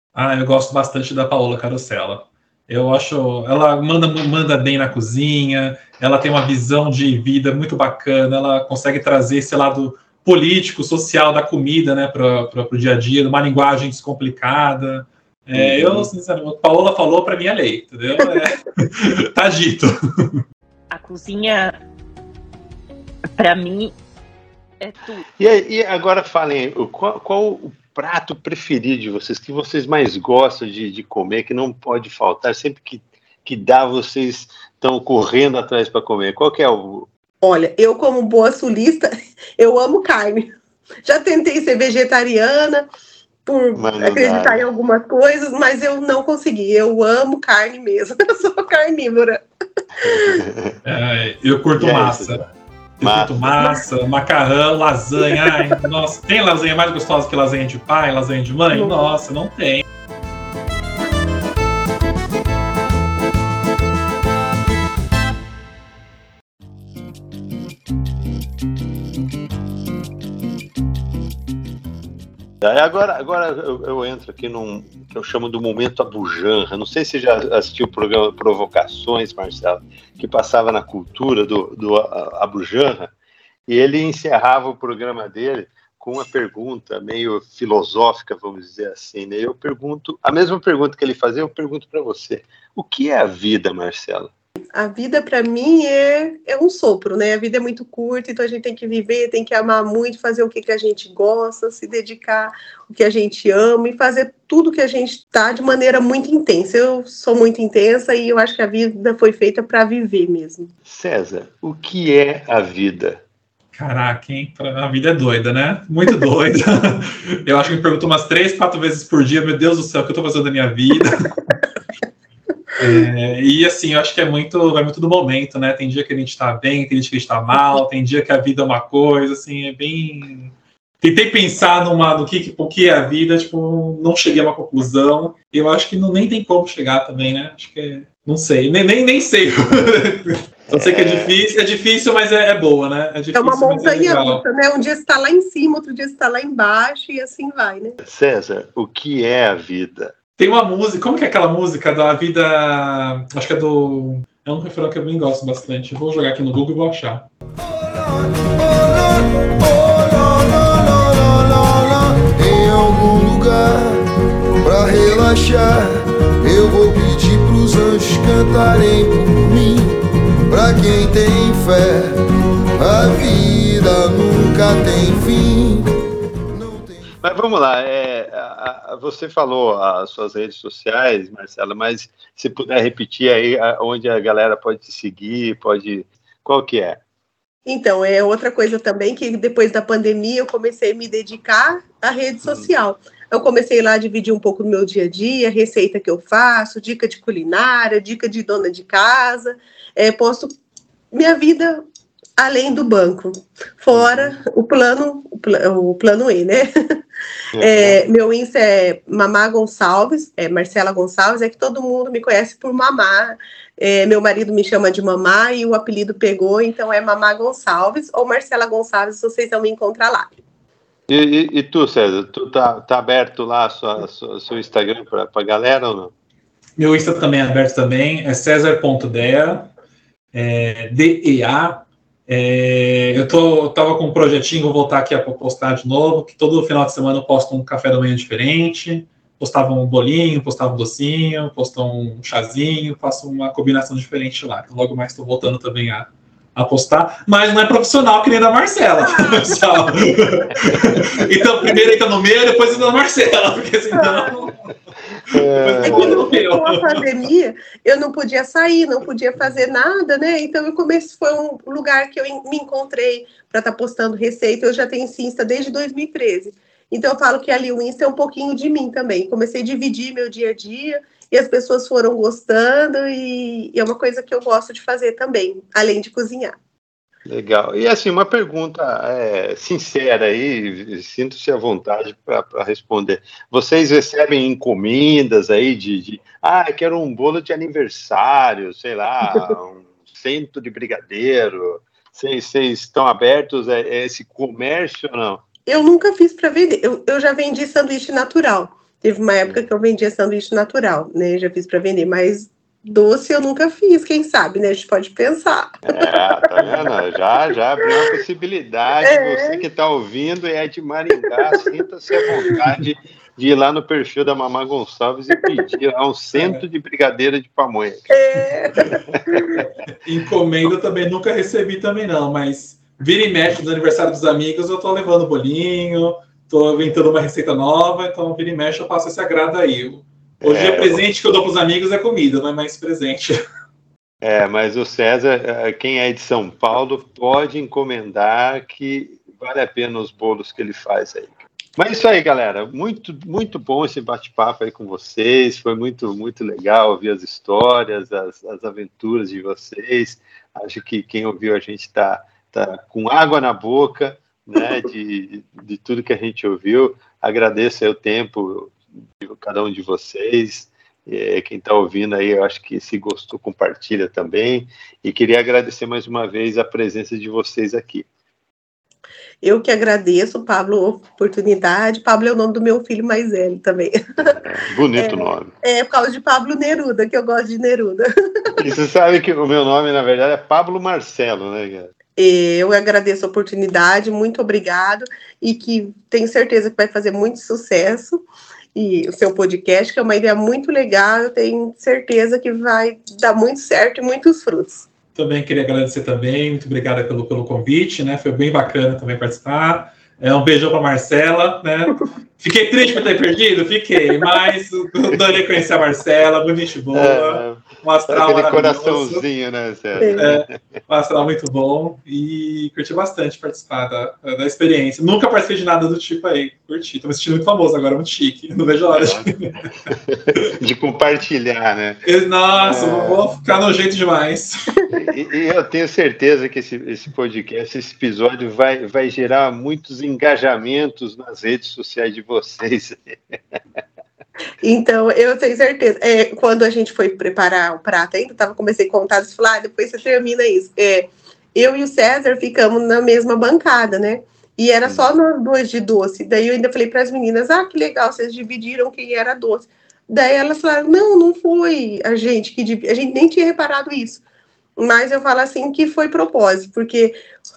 Ah, eu gosto bastante da Paola Carosella. Eu acho, ela manda, manda bem na cozinha, ela tem uma visão de vida muito bacana, ela consegue trazer esse lado político, social da comida, né, para o dia a dia, numa linguagem descomplicada. É, uhum. Eu, sinceramente, a Paola falou para mim a lei, entendeu? É, tá dito. A cozinha, para mim, é tudo. E, e agora falem, qual, qual, o prato preferido de vocês, que vocês mais gostam de, de comer, que não pode faltar, sempre que, que dá, vocês estão correndo atrás para comer? Qual que é o. Olha, eu, como boa sulista, eu amo carne. Já tentei ser vegetariana por acreditar dá. em algumas coisas, mas eu não consegui. Eu amo carne mesmo. Eu sou carnívora. É, eu curto massa. Massa. massa, macarrão, lasanha. Ai, nossa, tem lasanha mais gostosa que lasanha de pai, lasanha de mãe? Nossa, não tem. Agora, agora eu, eu, entro aqui num que eu chamo do momento Abujanra. Não sei se já assistiu o programa Provocações, Marcelo, que passava na cultura do, do Abujanra, e ele encerrava o programa dele com uma pergunta meio filosófica, vamos dizer assim. Né? Eu pergunto, a mesma pergunta que ele fazia, eu pergunto para você: o que é a vida, Marcelo? A vida para mim é, é um sopro, né? A vida é muito curta, então a gente tem que viver, tem que amar muito, fazer o que, que a gente gosta, se dedicar o que a gente ama e fazer tudo que a gente está de maneira muito intensa. Eu sou muito intensa e eu acho que a vida foi feita para viver mesmo. César, o que é a vida? Caraca, hein? A vida é doida, né? Muito doida. eu acho que me pergunto umas três, quatro vezes por dia, meu Deus do céu, o que eu tô fazendo da minha vida? É, e assim, eu acho que é muito, é muito do momento, né? Tem dia que a gente tá bem, tem dia que a gente tá mal, tem dia que a vida é uma coisa, assim, é bem. tentei pensar numa, no que, o que é a vida, tipo, não cheguei a uma conclusão. Eu acho que não, nem tem como chegar também, né? Acho que é, não sei, nem, nem, nem sei. Eu sei que é difícil, é difícil, mas é, é boa, né? É, difícil, é uma montanha russa, né? Um dia você está lá em cima, outro dia você está lá embaixo e assim vai, né? César, o que é a vida? Tem uma música, como que é aquela música da vida? Acho que é do. É um refrão que eu bem gosto bastante. Eu vou jogar aqui no Google e vou achar. Em algum lugar pra relaxar, eu vou pedir pros anjos cantarem por mim. Pra quem tem fé, a vida nunca tem fim. Mas vamos lá, é, a, a, você falou as suas redes sociais, Marcela, mas se puder repetir aí a, onde a galera pode te seguir, pode. Qual que é? Então, é outra coisa também que depois da pandemia eu comecei a me dedicar à rede uhum. social. Eu comecei lá a dividir um pouco do meu dia a dia, receita que eu faço, dica de culinária, dica de dona de casa. É, posto minha vida além do banco, fora uhum. o plano, o plano E, né? Uhum. É, meu Insta é Mamá Gonçalves, é Marcela Gonçalves, é que todo mundo me conhece por Mamá. É, meu marido me chama de Mamá e o apelido pegou, então é Mamá Gonçalves ou Marcela Gonçalves, vocês vão me encontrar lá. E, e, e tu, César, tu tá, tá aberto lá sua, sua, seu Instagram para a galera ou não? Meu Insta também é aberto também, é cesar.dea, é, D-E-A, é, eu tô, tava com um projetinho, vou voltar aqui a postar de novo, que todo final de semana eu posto um café da manhã diferente, postava um bolinho, postava um docinho, postava um chazinho, faço uma combinação diferente lá. Logo mais estou voltando também a, a postar, mas não é profissional que nem da Marcela, então, primeiro entra no meio, depois entra na Marcela, porque senão. É, é que com a pandemia, eu não podia sair, não podia fazer nada, né? Então, eu comecei, foi um lugar que eu me encontrei para estar tá postando receita. Eu já tenho esse Insta desde 2013. Então, eu falo que ali o Insta é um pouquinho de mim também. Comecei a dividir meu dia a dia e as pessoas foram gostando, e, e é uma coisa que eu gosto de fazer também, além de cozinhar. Legal. E assim, uma pergunta é, sincera aí, sinto-se à vontade para responder. Vocês recebem encomendas aí de, de, ah, quero um bolo de aniversário, sei lá, um cento de brigadeiro. Vocês, estão abertos a esse comércio ou não? Eu nunca fiz para vender. Eu, eu já vendi sanduíche natural. Teve uma época que eu vendia sanduíche natural, né? Já fiz para vender, mas Doce eu nunca fiz, quem sabe, né? A gente pode pensar. É, tá vendo? Já, já abriu uma possibilidade. É. Você que está ouvindo é de Maringá, sinta-se à vontade de ir lá no perfil da Mamá Gonçalves e pedir lá um centro de brigadeira de pamonha. É. Encomenda também nunca recebi também não, mas vira e mexe no aniversário dos amigos, eu tô levando bolinho, tô inventando uma receita nova, então vira e mexe eu passo esse agrado aí. Hoje é, é presente que eu dou para os amigos é comida, não é mais presente. É, mas o César, é, quem é de São Paulo, pode encomendar que vale a pena os bolos que ele faz aí. Mas é isso aí, galera. Muito, muito bom esse bate-papo aí com vocês. Foi muito, muito legal ouvir as histórias, as, as aventuras de vocês. Acho que quem ouviu a gente está tá com água na boca, né, de, de tudo que a gente ouviu. Agradeço o tempo de cada um de vocês. É, quem está ouvindo aí, eu acho que se gostou, compartilha também. E queria agradecer mais uma vez a presença de vocês aqui. Eu que agradeço, Pablo, a oportunidade. Pablo é o nome do meu filho mais velho também. É, bonito é, nome. É, por causa de Pablo Neruda, que eu gosto de Neruda. E você sabe que o meu nome, na verdade, é Pablo Marcelo, né? Eu agradeço a oportunidade, muito obrigado, e que tenho certeza que vai fazer muito sucesso e o seu podcast, que é uma ideia muito legal, eu tenho certeza que vai dar muito certo e muitos frutos. Também queria agradecer também, muito obrigada pelo, pelo convite, né? Foi bem bacana também participar. É, um beijão para Marcela, né? Fiquei triste por ter perdido? Fiquei, mas adorei conhecer a Marcela, muito gente boa. É, um astral aquele coraçãozinho, né, Sérgio? É, um astral muito bom e curti bastante participar da, da experiência. Nunca participei de nada do tipo aí, curti. Tô me sentindo muito famoso agora, muito chique. Não vejo a hora de... de compartilhar, né? Nossa, é... vou ficar nojento demais. E, e, eu tenho certeza que esse, esse podcast, esse episódio, vai, vai gerar muitos engajamentos nas redes sociais de vocês. Então, eu tenho certeza. É, quando a gente foi preparar o prato, ainda tava, comecei a contar, você falou, ah, depois você termina isso. É, eu e o César ficamos na mesma bancada, né? E era só nós dois de doce. Daí eu ainda falei para as meninas: ah, que legal, vocês dividiram quem era doce. Daí elas falaram: não, não foi a gente que dividiu. A gente nem tinha reparado isso. Mas eu falo assim que foi propósito, porque